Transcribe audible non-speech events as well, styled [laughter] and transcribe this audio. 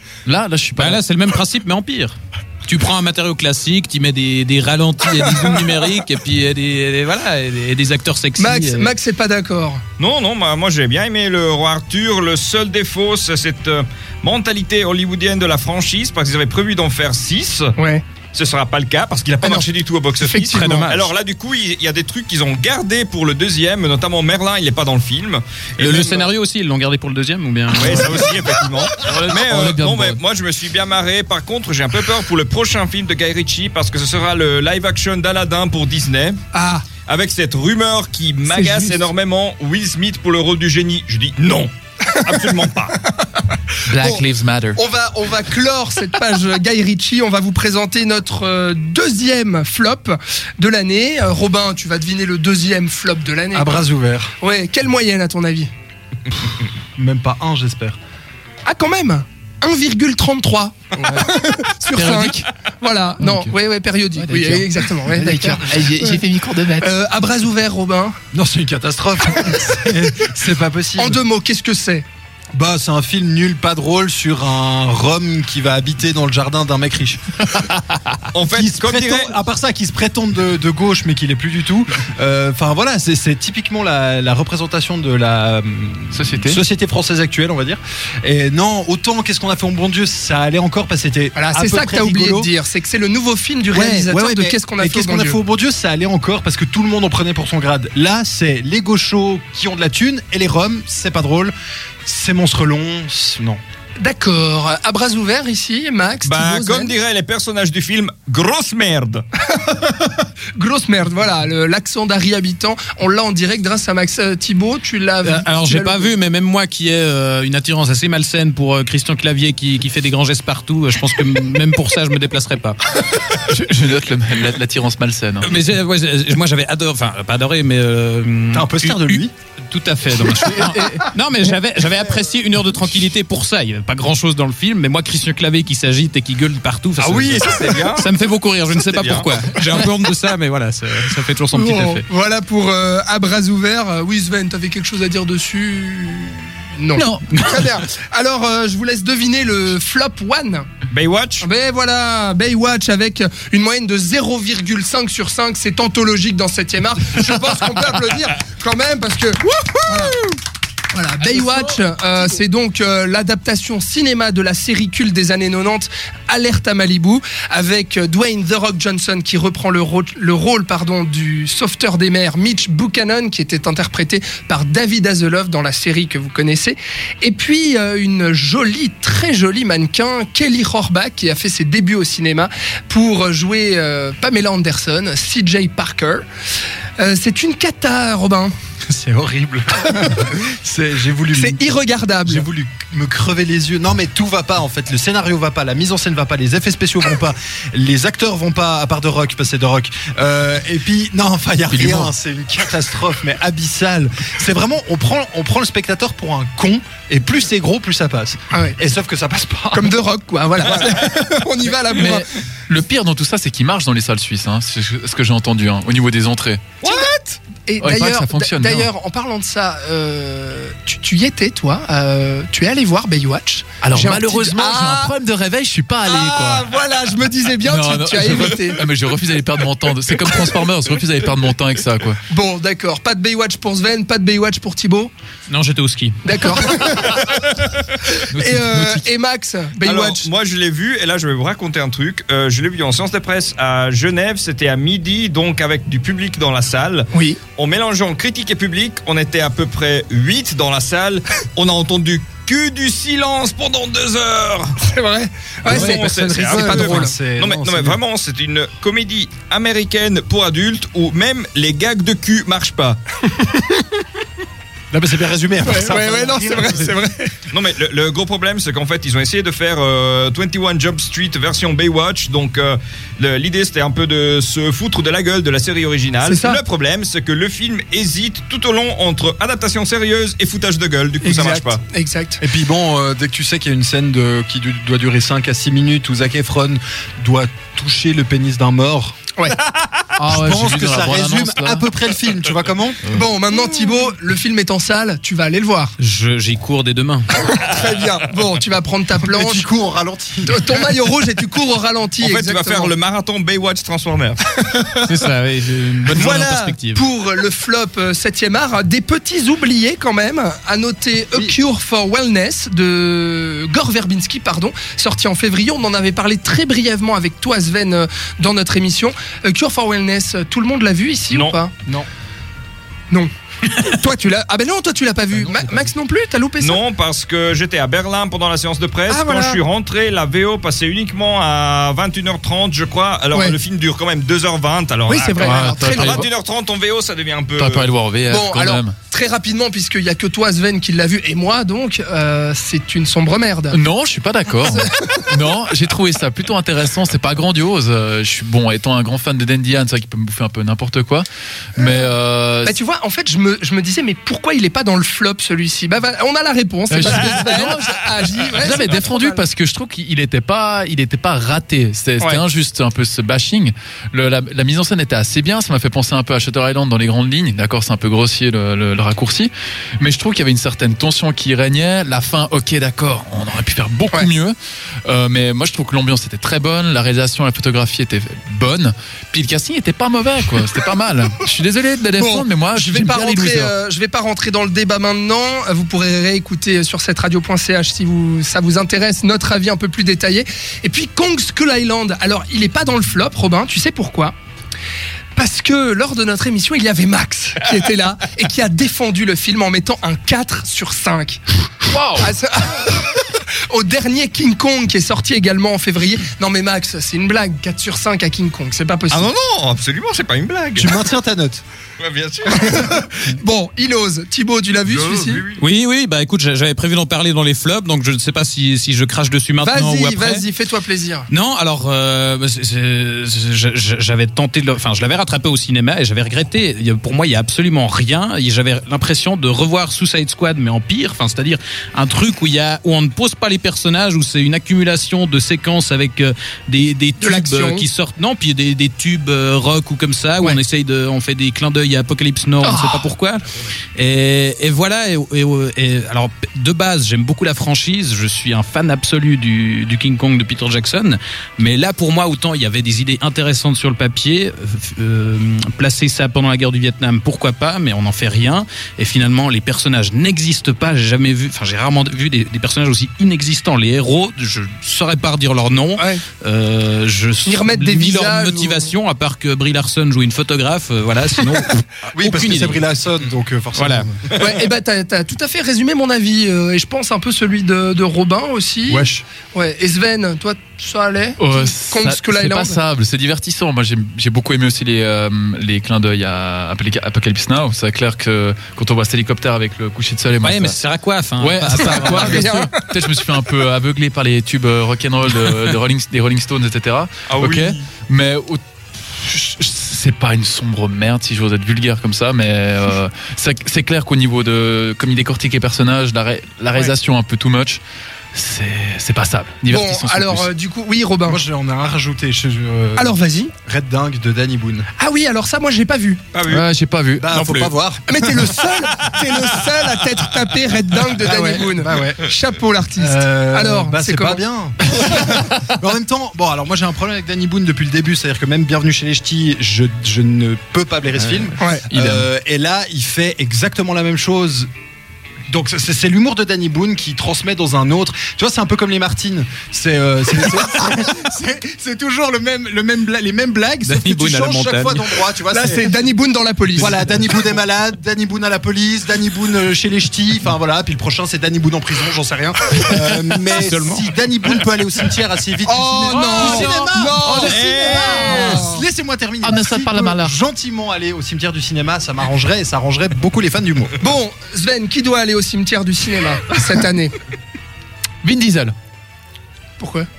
Là, là, je suis pas. Bah là, c'est le même principe, mais en pire. Tu prends un matériau classique, tu mets des, des ralentis et des zooms numériques, et puis et des, et des- voilà, et des, et des acteurs sexy. Max, euh. Max est pas d'accord. Non, non, bah, moi j'ai bien aimé le roi Arthur. Le seul défaut, c'est cette euh, mentalité hollywoodienne de la franchise, parce qu'ils avaient prévu d'en faire 6. Ouais. Ce sera pas le cas, parce qu'il a pas Ah non. marché du tout au box-office. Effectivement. Très dommage. Alors là, du coup, il il y a des trucs qu'ils ont gardés pour le deuxième, notamment Merlin, il est pas dans le film. Et Le, le même- scénario aussi, ils l'ont gardé pour le deuxième ou bien Ah, Oui, ça aussi, effectivement. Mais on euh, est bien non, dedans. mais moi je me suis bien marré. Par contre, j'ai un peu peur pour le prochain film de Guy Ritchie parce que ce sera le live action d'Aladdin pour Disney. Ah, Avec cette rumeur qui m'agace juste. énormément, Will Smith pour le rôle du génie. Je dis non, absolument pas. Black Bon. Lives Matter. on va, on va clore cette page [laughs] Guy Ritchie. On va vous présenter notre euh, deuxième flop de l'année. Euh, Robin, tu vas deviner le deuxième flop de l'année. À bras ouverts. Ouais, quelle moyenne à ton avis Même pas un, j'espère. Ah, quand même 1,33 [laughs] sur 5. Voilà, non, Ok. ouais, ouais, périodique. Ouais, oui, d'accord. exactement. ouais, d'accord. J'ai j'ai fait mes cours de maths. Euh, à bras ouverts, Robin. Non, c'est une [laughs] catastrophe. C'est- c'est pas possible. En deux mots, qu'est-ce que c'est Bah, c'est un film nul, pas drôle sur un Rome qui va habiter dans le jardin d'un mec riche. En fait, Qui se comme prétend- dirait, à part ça, qui se prétend de, de gauche, mais qui l'est plus du tout. Euh, Enfin, voilà, c'est- c'est typiquement la, la représentation de la hum, Société. société française actuelle, on va dire. Et non, autant qu'est-ce qu'on a fait, mon bon Dieu, ça allait encore parce que c'était. Voilà, à c'est peu ça que près t'as oublié de rigolo. dire. C'est que c'est le nouveau film du Ouais, réalisateur ouais, ouais, de mais- Qu'est-ce qu'on a mais fait au Qu'est-ce bon qu'on a Dieu. fait au bon Dieu Ça allait encore parce que tout le monde en prenait pour son grade. Là, c'est les gauchos qui ont de la thune et les roms, c'est pas drôle. C'est monstre long, c'est- non. [laughs] D'accord. À bras ouverts ici, Max. bah, Thibaut, comme Zen. diraient les personnages du film, grosse merde. Grosse merde, voilà. le- L'accent d'Harry Habitant, on l'a en direct grâce à Max Euh, Thibaut. Tu l'as vu Euh, alors tu j'ai l'as pas vu, mais même moi qui ai euh, une attirance assez malsaine pour euh, Christian Clavier qui, qui fait des grands gestes partout, euh, je pense que m- même pour ça je me déplacerai pas. Je, je note le- la- l'attirance malsaine. hein. Mais j'ai- ouais, j'ai- moi j'avais adoré, enfin pas adoré, mais euh, T'as un poster eu- de eu- lui Tout à fait. Non, mais je- non, mais j'avais j'avais apprécié une heure de tranquillité pour ça. Il y avait pas grand chose dans le film, mais moi Christian Clavier qui s'agite et qui gueule partout. ça, Ah ça- oui, ça, ça c'est bien. ça me fait beaucoup rire. Je ne sais C'était pas bien. pourquoi. J'ai un peu honte de ça, mais voilà, ça, ça fait toujours son petit Bon, effet. Oh, Voilà pour euh, à bras ouverts. Euh, Oui, Sven, t'avais quelque chose à dire dessus Non. Non. [laughs] Très bien. Alors, euh, je vous laisse deviner le flop one. Baywatch, Ben voilà, Baywatch avec une moyenne de 0,5 sur 5. C'est anthologique dans 7 art. Je pense qu'on peut applaudir quand même parce que. Voilà. Voilà, Baywatch, euh, c'est donc euh, l'adaptation cinéma de la série culte des années 90, Alerte à Malibu, avec euh, Dwayne The Rock Johnson qui reprend le, ro- le rôle pardon, du sauveteur des mers Mitch Buchanan, qui était interprété par David Hasselhoff dans la série que vous connaissez. Et puis euh, une jolie, très jolie mannequin, Kelly Horbach, qui a fait ses débuts au cinéma pour jouer euh, Pamela Anderson, CJ Parker. Euh, c'est une cata, Robin. C'est horrible. [laughs] C'est- J'ai voulu. C'est irregardable. J'ai voulu me crever les yeux. Non, mais tout va pas en fait. Le scénario va pas, la mise en scène va pas, les effets spéciaux vont pas, les acteurs vont pas, à part de Rock, parce que c'est de Rock. Euh, et puis, non, enfin, il y a Puis rien. l'humour. C'est une catastrophe, mais abyssale. C'est vraiment, on prend, on prend le spectateur pour un con, et plus c'est gros, plus ça passe. Ah ouais. Et sauf que ça passe pas. Comme de rock, quoi. Voilà. [laughs] On y va là Mais pour. le pire dans tout ça, c'est qu'il marche dans les salles suisses. hein. C'est ce que j'ai entendu hein, au niveau des entrées. Et Ouais, il paraît que d'ailleurs, ça fonctionne bien. d'ailleurs, en parlant de ça, euh, tu, tu y étais, toi euh, Tu es allé voir Baywatch Alors J'ai un malheureusement, petit- j'ai un Ah problème de réveil, je suis pas allé Ah, quoi. [laughs] voilà, je me disais bien, Non, tu, non, tu as je- évité. Ah, mais je refuse d'aller perdre mon temps. C'est comme Transformers, je refuse d'aller perdre mon temps avec ça quoi. Bon, d'accord. Pas de Baywatch pour Sven, pas de Baywatch pour Thibaut. Non, j'étais au ski. [laughs] D'accord. et, euh, et Max, Alors, Baywatch. moi je l'ai vu et là je vais vous raconter un truc. Euh, je l'ai vu en séance de presse à Genève, c'était à midi, donc avec du public dans la salle. oui. En mélangeant critique et public, on était à peu près 8 dans la salle. On a entendu que du silence pendant deux heures. C'est vrai. Ah Ouais, c'est- Bon, c'est c'est un c'est pas peu- drôle. Non mais, non, mais vraiment, c'est une comédie américaine pour adultes où même les gags de cul marchent pas. Non, mais c'est bien résumé. à part Ouais, ça. ouais, ouais, non, c'est vrai, c'est vrai. Non mais le, le gros problème c'est qu'en fait ils ont essayé de faire euh, 21 Jump Street version Baywatch donc euh, le- l'idée c'était un peu de se foutre de la gueule de la série originale. C'est ça. Le problème c'est que le film hésite tout au long entre adaptation sérieuse et foutage de gueule du coup ça marche Exact. pas. Exact. Et puis bon, euh, dès que tu sais qu'il y a une scène de, qui du- doit durer 5 à 6 minutes où Zac Efron doit toucher le pénis d'un mort, Ah ouais, je j'ai pense vu que dans la ça bande-annonce, résume là. à peu près le film. Tu vois comment Bon, maintenant Thibaut, le film est en salle, tu vas aller le voir. Je- J'y cours dès [laughs] demain. Très bien. Bon, tu vas prendre ta planche. cours au ralenti. T- Ton maillot rouge et tu cours au ralenti. En fait tu vas exactement. faire le marathon Baywatch Transformers. C'est ça, oui. j'ai une bonne journée en Voilà perspective. pour le flop 7ème art. Des petits oubliés quand même. À noter A Cure for Wellness de Gore Verbinski, pardon, sorti en février. On en avait parlé très brièvement avec toi, Sven, euh, dans notre émission. A Cure for Wellness, euh, tout le monde l'a vu ici Non. ou pas Non. Non. [laughs] toi, tu l'as. Ah ben non, toi, tu l'as pas vu. non, Ma- j'ai pas Max non plus T'as loupé ça non parce que j'étais à Berlin pendant la séance de presse. Ah, Quand voilà. je suis rentré la VO passait uniquement à 21h30 je crois. Alors Ouais. le film dure quand même 2h20 alors Oui, à- c'est vrai. Ah, Alors, t'as très pas À eu- loin. 21h30 en VO ça devient un peu... T'aurais pu aller voir en VF Bon, quand alors, même. très rapidement, puisqu'il n'y a que toi, Sven, qui l'a vu, et moi, donc, euh, c'est une sombre merde. Non, je suis [laughs] pas d'accord. non, j'ai trouvé ça plutôt intéressant. C'est pas grandiose. Euh, Je suis bon, étant un grand fan de Dandy Han, c'est vrai qu'il peut me bouffer un peu n'importe quoi. Mais euh, Bah, tu vois, en fait, je me, je me disais, mais pourquoi il est pas dans le flop celui-ci Bah, voilà, on a la réponse. Euh, c'est parce je- ah, que Sven a agi, ouais, Je c'est l'avais pas défendu trop mal. parce que je trouve qu'il était pas, il était pas raté. C'était c'était Ouais. injuste un peu ce bashing. Le- la, la mise en scène était assez bien. Ça m'a fait penser un peu à Shutter Island dans les grandes lignes. D'accord, c'est un peu grossier le, le- le raccourci, mais je trouve qu'il y avait une certaine tension qui régnait. La fin, ok, d'accord, on aurait pu faire beaucoup Ouais. mieux, Euh, mais moi je trouve que l'ambiance était très bonne, la réalisation, la photographie était bonne, puis le casting était pas mauvais, quoi. C'était [laughs] pas mal. Je suis désolé de la défendre, mais moi Ah, Je je vais pas bien les rentrer, losers. euh, je vais pas rentrer dans le débat maintenant. Euh, Vous pourrez réécouter euh, sur cette radio.ch si vous, ça vous intéresse notre avis un peu plus détaillé. Et puis Kong Skull Island. Alors, il est pas dans le flop, Robin. Tu sais pourquoi Parce que lors de notre émission, il y avait Max qui était là et qui a défendu le film en mettant un 4 sur 5. Ah, ça- [laughs] Au dernier King Kong qui est sorti également en février. Non mais Max, c'est une blague. 4 sur 5 à King Kong, c'est pas possible. Ah non non absolument c'est pas une blague. Tu maintiens ta note. [laughs] Ouais, bien sûr. bon, il ose. Thibaut, tu l'as vu celui-ci Ah Oui, oui, bah écoute, j'a- j'avais prévu d'en parler dans les flops, donc je ne sais pas si, si je crache dessus maintenant ou Vas-y, après. vas-y, fais-toi plaisir. Non, alors euh, bah, c'est- c'est- c'est- je- je- j'avais tenté, de le- enfin je l'avais rattrapé au cinéma et j'avais regretté. Il y a- Pour moi, il y a absolument rien. Et J'avais l'impression de revoir Suicide Squad mais en pire. Enfin, c'est-à-dire un truc où il y a où on ne pose pas les personnages, où c'est une accumulation de séquences avec euh, des, des tubes l'action. euh, qui sortent. Non, puis des, des tubes euh, rock ou comme ça où Ouais. on essaye de, on fait des clins d'œil à Apocalypse Now, on ne Ah. sait pas pourquoi. Et, et voilà. Et, et- et- alors de base, j'aime beaucoup la franchise. Je suis un fan absolu du, du King Kong de Peter Jackson. Mais là, pour moi, autant il y avait des idées intéressantes sur le papier. euh, euh, placer ça pendant la guerre du Vietnam, pourquoi pas Mais on n'en fait rien. Et finalement, les personnages n'existent pas. J'ai jamais vu. Enfin, j'ai rarement vu des, des personnages aussi inexistants. Les héros, je ne saurais pas redire leur nom. Ouais. Euh, je Ils remettent des ni visages leur ou- motivation, à part que Brie Larson joue une photographe. euh, voilà. Sinon, [laughs] Ah, Oui, parce aucune que idée. c'est Brie Larson, donc euh, forcément. Voilà. et bah, t'as, t'as tout à fait résumé mon avis. euh, et je pense un peu celui de, de Robin aussi. Wesh. Ouais. Et Sven, toi, ça allait Euh, Kong ça- Skull C'est Island. passable, c'est divertissant. Moi, j'ai j'ai beaucoup aimé aussi les, euh, les clins d'œil à Apel- Apocalypse Now. C'est clair que quand on voit cet hélicoptère avec le coucher de soleil, moi, Ouais, ça- mais ça sert à quoi enfin, Ouais, pas- ça pas- à quoi bien sûr. Peut-être je me suis fait un peu aveuglé par les tubes euh, rock'n'roll de, de Rolling, des Rolling Stones, etc. Ah ok, oui. mais au- je- je- c'est pas une sombre merde si j'ose être vulgaire comme ça, mais euh, c'est c'est clair qu'au niveau de comme il décortique les personnages, la, ré- la réalisation un peu too much. c'est c'est passable. Bon, Divertissons alors euh, du coup, oui, Robin. Moi, j'en ai un rajouté. Je, je- Alors vas-y. euh, Red Dingue de Danny Boone. Ah oui, alors ça, moi, j'ai pas vu. Ah, Pas vu. Ouais, j'ai pas vu. Bah, Non faut plus. pas voir. Mais t'es le seul, t'es le seul à t'être tapé Red Dingue de Ah Danny ouais, Boone. bah ouais. Chapeau l'artiste. Euh, alors, bah, c'est c'est comment pas bien. Mais en même temps, bon, alors moi j'ai un problème avec Danny Boone depuis le début, c'est-à-dire que même Bienvenue chez les Ch'tis, je, je ne peux pas blairer ce film. Ouais. Euh, et là, il fait exactement la même chose. Donc c'est- c'est l'humour de Danny Boone qui transmet dans un autre. Tu vois, c'est un peu comme les Martines. C'est euh, c'est- c'est- c'est- c'est toujours le même, le même bla- les mêmes blagues, sauf que tu Danny Boone à la changes chaque montagne. fois d'endroit. Tu vois, Là, c'est Danny Boone dans la police. voilà, Danny Boone est malade, Danny Boone à la police, Danny Boone euh, chez les ch'tis, enfin voilà, puis le prochain c'est Danny Boone en prison, j'en sais rien. Euh, [laughs] mais Seulement. si Danny Boone peut aller au cimetière assez vite. Oh, du cinéma- non. du cinéma Non. Du cinéma. Oh. Laissez-moi terminer. Ah, mais ça S'il parle à peut malheur. Gentiment aller au cimetière du cinéma, ça m'arrangerait et ça arrangerait beaucoup les fans du mot. Bon, Sven, qui doit aller au cimetière du cinéma cette année Vin Diesel. Pourquoi